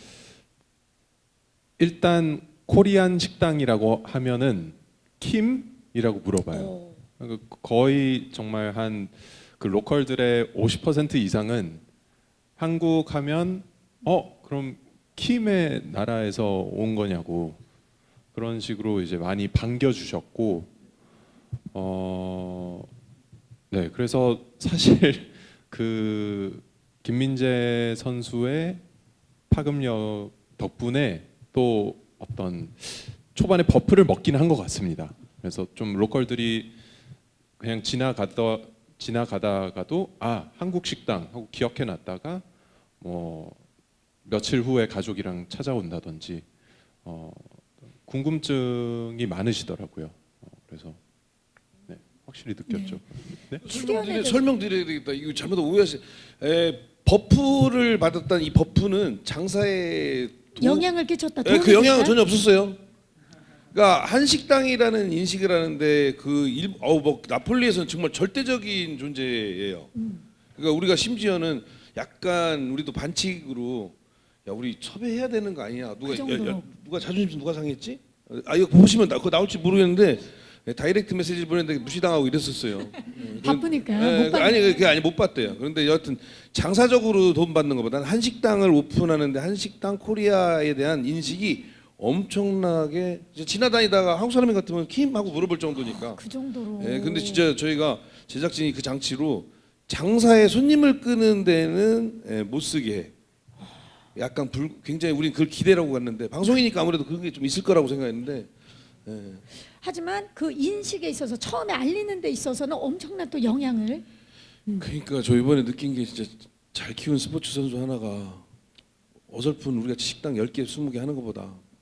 일단 코리안 식당이라고 하면은 킴이라고 물어봐요. 어. 그 거의 정말 한 그 로컬들의 50% 이상은 한국 하면 어 그럼 킴의 나라에서 온 거냐고 그런 식으로 이제 많이 반겨주셨고 어 네, 그래서 사실 그 김민재 선수의 파급력 덕분에 또 어떤 초반에 버프를 먹긴 한 것 같습니다. 그래서 좀 로컬들이 그냥 지나가다 지나가다가도 아 한국 식당 하고 기억해 놨다가 뭐 며칠 후에 가족이랑 찾아온다든지 어, 궁금증이 많으시더라고요. 어, 그래서 네, 확실히 느꼈죠. 네. 설명드려, 대해서- 설명드려야 되겠다. 이거 잘못 오해하시. 에, 버프를 받았다는 이 버프는 장사에 도- 영향을 끼쳤다. 예, 도움이 그 영향은 됐다? 전혀 없었어요. 그러니까 한식당이라는 인식을 하는데 그 일, 어우 뭐 나폴리에서는 정말 절대적인 존재예요. 음. 그러니까 우리가 심지어는 약간 우리도 반칙으로 야 우리 섭외해야 되는 거 아니야? 누가 그 정도로. 야, 야, 누가 자존심 누가 상했지? 아 이거 보시면 나 그거 나올지 모르겠는데 예, 다이렉트 메시지 보냈는데 무시당하고 이랬었어요. 예, 바쁘니까 예, 못 받는 아니 그게 아니 못 봤대요. 그런데 여하튼 장사적으로 돈 받는 것보다는 한식당을 오픈하는데 한식당 코리아에 대한 인식이 엄청나게 이제 지나다니다가 한국 사람인 같으면 킴 하고 물어볼 정도니까. 그 정도로. 예, 근데 진짜 저희가 제작진이 그 장치로 장사에 손님을 끄는 데는 예, 못 쓰게 해. 약간 불, 굉장히 우린 그걸 기대라고 갔는데 방송이니까 아무래도 그런 게 좀 있을 거라고 생각했는데 예. 하지만 그 인식에 있어서 처음에 알리는 데 있어서는 엄청난 또 영향을 그러니까 저 이번에 느낀 게 진짜 잘 키운 스포츠 선수 하나가 어설픈 우리가 식당 10개, 20개 하는 것보다